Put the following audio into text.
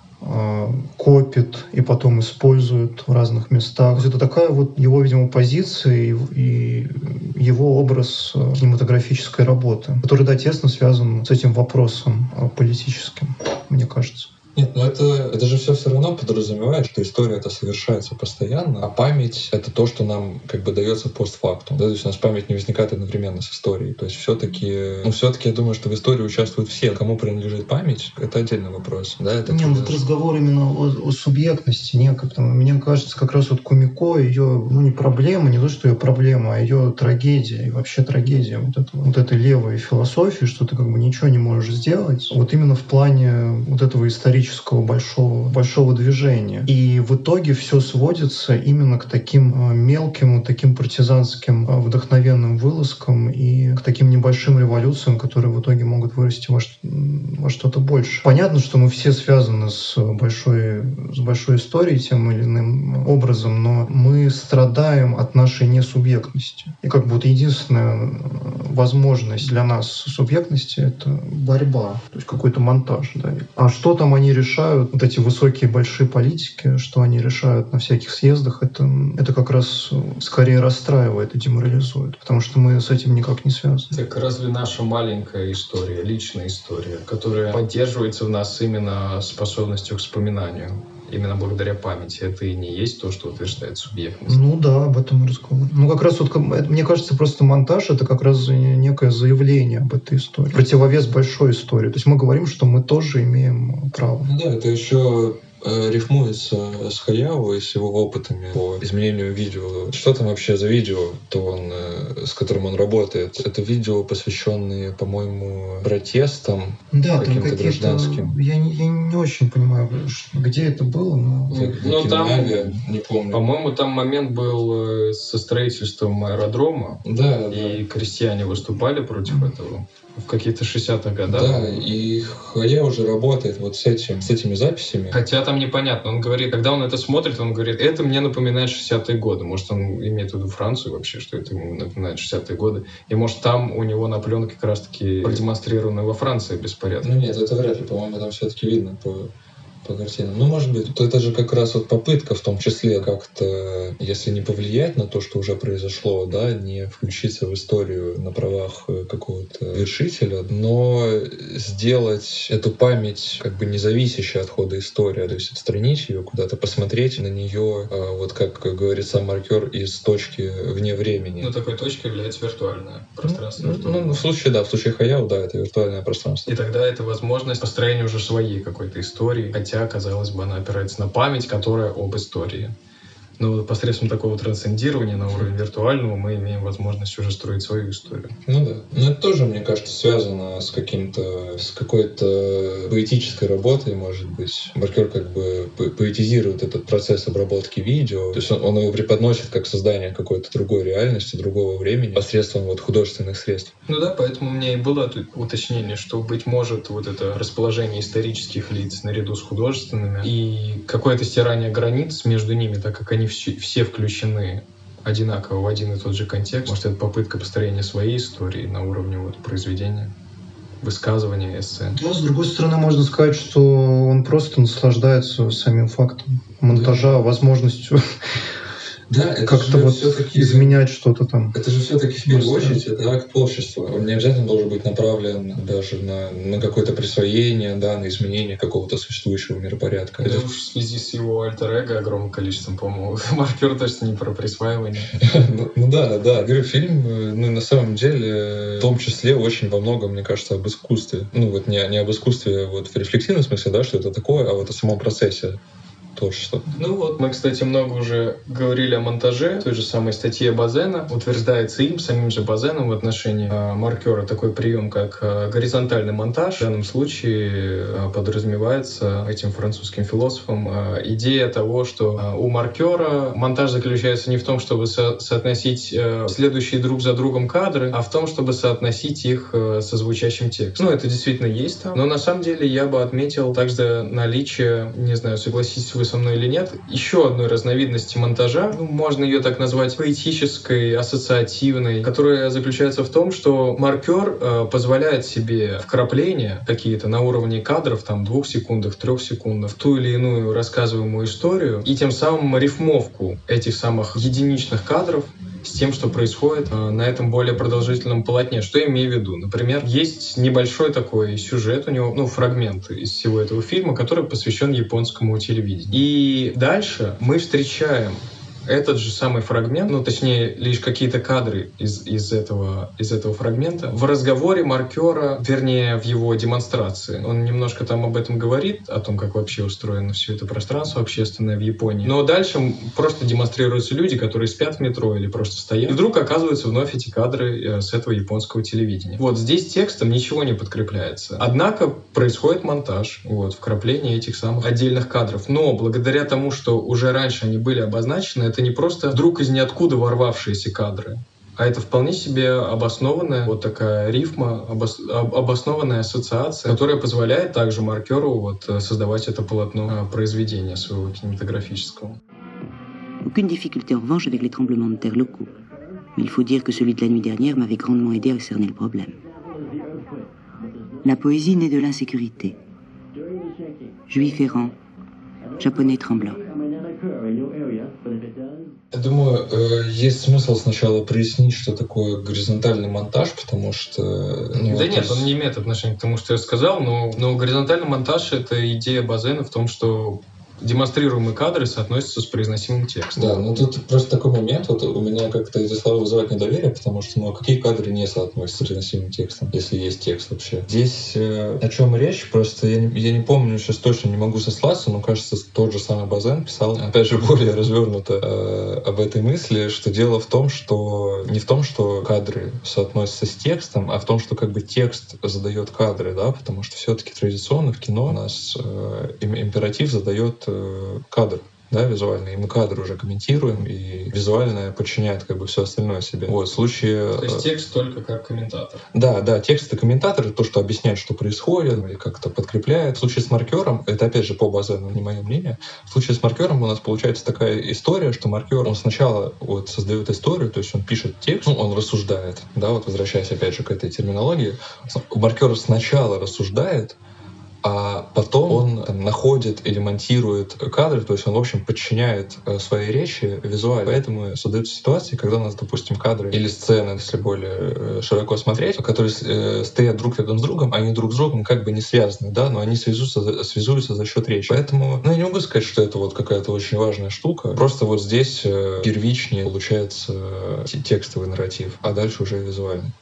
копит и потом использует в разных местах. Это такая вот его, видимо, позиция и, и его образ э, кинематографической работы, который, да, тесно связан с этим вопросом э, политическим, мне кажется. Нет, но это, это же все все равно подразумевает, что история это совершается постоянно, а память — это то, что нам как бы дается постфактум. Да? То есть у нас память не возникает одновременно с историей. То есть все-таки, ну все-таки я думаю, что в истории участвуют все. Кому принадлежит память, это отдельный вопрос. Да? Это не, ну, тут разговор именно о, о субъектности некой. Мне кажется, как раз вот Кумико, ее, ну не проблема, не то, что ее проблема, а ее трагедия и вообще трагедия вот, этого, вот этой левой философии, что ты как бы ничего не можешь сделать. Вот именно в плане вот этого исторического исторического большого, большого движения. И в итоге все сводится именно к таким э, мелким, таким партизанским э, вдохновенным вылазкам и к таким небольшим революциям, которые в итоге могут вырасти во, что-то больше. Понятно, что мы все связаны с большой, с большой историей тем или иным образом, но мы страдаем от нашей несубъектности. И как вот единственная возможность для нас субъектности — это борьба, то есть какой-то монтаж. Да. А что там они решают, вот эти высокие большие политики, что они решают на всяких съездах, это, это как раз скорее расстраивает и деморализует, потому что мы с этим никак не связаны. Так разве наша маленькая история, личная история, которая поддерживается в нас именно способностью к вспоминанию, именно благодаря памяти. Это и не есть то, что утверждает субъектность. Ну да, об этом и разговор. Ну как раз вот, мне кажется, просто монтаж — это как раз некое заявление об этой истории. Противовес большой истории. То есть мы говорим, что мы тоже имеем право. Ну да, это еще Э, рифмуется с Хаяо и с его опытами по изменению видео. Что там вообще за видео, то он, э, с которым он работает? Это видео, посвященные, по-моему, протестам да, каким-то гражданским. Я не, я не очень понимаю, где это было, но... Ну, ну там, не помню. По-моему, там момент был э, со строительством аэродрома, да, и да. крестьяне выступали против этого в каких-то 60-х годах. Да, и Хая уже работает вот с, этим, с этими записями. Хотя там непонятно. Он говорит, когда он это смотрит, он говорит, это мне напоминает 60-е годы. Может, он имеет в виду Францию вообще, что это ему напоминает 60-е годы. И может, там у него на пленке как раз-таки продемонстрированы во Франции беспорядки. Ну нет, это вряд ли. По-моему, там все-таки видно по по картинам. Ну, может быть, то это же как раз вот попытка в том числе как-то, если не повлиять на то, что уже произошло, да, не включиться в историю на правах э, какого-то вершителя, но сделать эту память как бы независящей от хода истории, то есть отстранить ее куда-то, посмотреть на нее, а, вот как говорит сам маркер, из точки вне времени. Ну, такой точкой является виртуальное пространство. Ну, ну, ну, в случае, да, в случае Хаяу, да, это виртуальное пространство. И тогда это возможность построения уже своей какой-то истории, хотя хотя, казалось бы, она опирается на память, которая об истории. Но посредством такого трансцендирования на уровень виртуального мы имеем возможность уже строить свою историю. Ну да. Но это тоже, мне кажется, связано с каким-то, с какой-то поэтической работой, может быть. Маркер как бы поэтизирует этот процесс обработки видео. То есть он, он его преподносит как создание какой-то другой реальности, другого времени посредством вот художественных средств. Ну да, поэтому у меня и было тут уточнение, что, быть может, вот это расположение исторических лиц наряду с художественными и какое-то стирание границ между ними, так как они все, все включены одинаково в один и тот же контекст. Может, это попытка построения своей истории на уровне вот произведения высказывания, эссе. Но, с другой стороны, можно сказать, что он просто наслаждается самим фактом монтажа, возможностью да, как-то вот изменять что-то там. Это же все-таки в первую очередь это акт творчества. Он не обязательно должен быть направлен даже на, на какое-то присвоение, да, на изменение какого-то существующего миропорядка. Это уж в связи с его альтер-эго огромным количеством, по-моему, маркер точно не про присваивание. ну, ну да, да. Говорю, фильм, ну, на самом деле, в том числе очень во многом, мне кажется, об искусстве. Ну, вот не, не об искусстве вот в рефлексивном смысле, да, что это такое, а вот о самом процессе творчества. Ну вот, мы, кстати, много уже говорили о монтаже. В той же самой статье Базена утверждается им, самим же Базеном в отношении э, маркера такой прием, как э, горизонтальный монтаж. В данном случае э, подразумевается этим французским философом э, идея того, что у маркера монтаж заключается не в том, чтобы со соотносить следующие друг за другом кадры, а в том, чтобы соотносить их со звучащим текстом. Ну, это действительно есть там. Но на самом деле я бы отметил также наличие, не знаю, согласитесь вы со мной или нет, еще одной разновидности монтажа, ну, можно ее так назвать поэтической, ассоциативной, которая заключается в том, что маркер э, позволяет себе вкрапления какие-то на уровне кадров, там, двух секундах, трех секундах, ту или иную рассказываемую историю, и тем самым рифмовку этих самых единичных кадров тем, что происходит э, на этом более продолжительном полотне. Что я имею в виду? Например, есть небольшой такой сюжет у него, ну, фрагмент из всего этого фильма, который посвящен японскому телевидению. И дальше мы встречаем этот же самый фрагмент, ну точнее лишь какие-то кадры из, из, этого, из этого фрагмента, в разговоре маркера, вернее в его демонстрации. Он немножко там об этом говорит, о том, как вообще устроено все это пространство общественное в Японии. Но дальше просто демонстрируются люди, которые спят в метро или просто стоят. И вдруг оказываются вновь эти кадры э, с этого японского телевидения. Вот здесь текстом ничего не подкрепляется. Однако происходит монтаж, вот, вкрапление этих самых отдельных кадров. Но благодаря тому, что уже раньше они были обозначены, это не просто вдруг из ниоткуда ворвавшиеся кадры, а это вполне себе обоснованная вот такая рифма, обос, обоснованная ассоциация, которая позволяет также маркеру вот э, создавать это полотно э, произведения своего кинематографического. Aucune difficulté en revanche avec les tremblements de terre locaux. Mais il faut dire que celui de la nuit dernière m'avait grandement aidé à cerner le problème. La poésie naît de l'insécurité. Juif errant, japonais tremblant. Я думаю, э, есть смысл сначала прояснить, что такое горизонтальный монтаж, потому что... Ну, да нет, он не имеет отношения к тому, что я сказал, но, но горизонтальный монтаж — это идея Базена в том, что демонстрируемые кадры соотносятся с произносимым текстом. Да, ну тут просто такой момент, вот у меня как-то эти слова вызывают недоверие, потому что, ну, а какие кадры не соотносятся с произносимым текстом, если есть текст вообще? Здесь э, о чем речь, просто я не, я не помню, сейчас точно не могу сослаться, но, кажется, тот же самый Базен писал, опять же, более развернуто э, об этой мысли, что дело в том, что не в том, что кадры соотносятся с текстом, а в том, что как бы текст задает кадры, да, потому что все-таки традиционно в кино у нас э, императив задает кадр да, визуальный, и мы кадр уже комментируем, и визуальное подчиняет как бы все остальное себе. Вот, в случае... То есть текст только как комментатор. Да, да, текст и комментатор, то, что объясняет, что происходит, и как-то подкрепляет. В случае с маркером, это опять же по базену, не мое мнение, в случае с маркером у нас получается такая история, что маркер, он сначала вот создает историю, то есть он пишет текст, ну, он рассуждает, да, вот возвращаясь опять же к этой терминологии, маркер сначала рассуждает, а потом он там, находит или монтирует кадры, то есть он, в общем, подчиняет э, своей речи визуально. Поэтому создаются ситуации, когда у нас, допустим, кадры или сцены, если более э, широко смотреть, которые э, стоят друг рядом с другом, они друг с другом как бы не связаны, да, но они связуются, связуются за счет речи. Поэтому, ну, я не могу сказать, что это вот какая-то очень важная штука. Просто вот здесь первичнее получается текстовый нарратив, а дальше уже визуальный.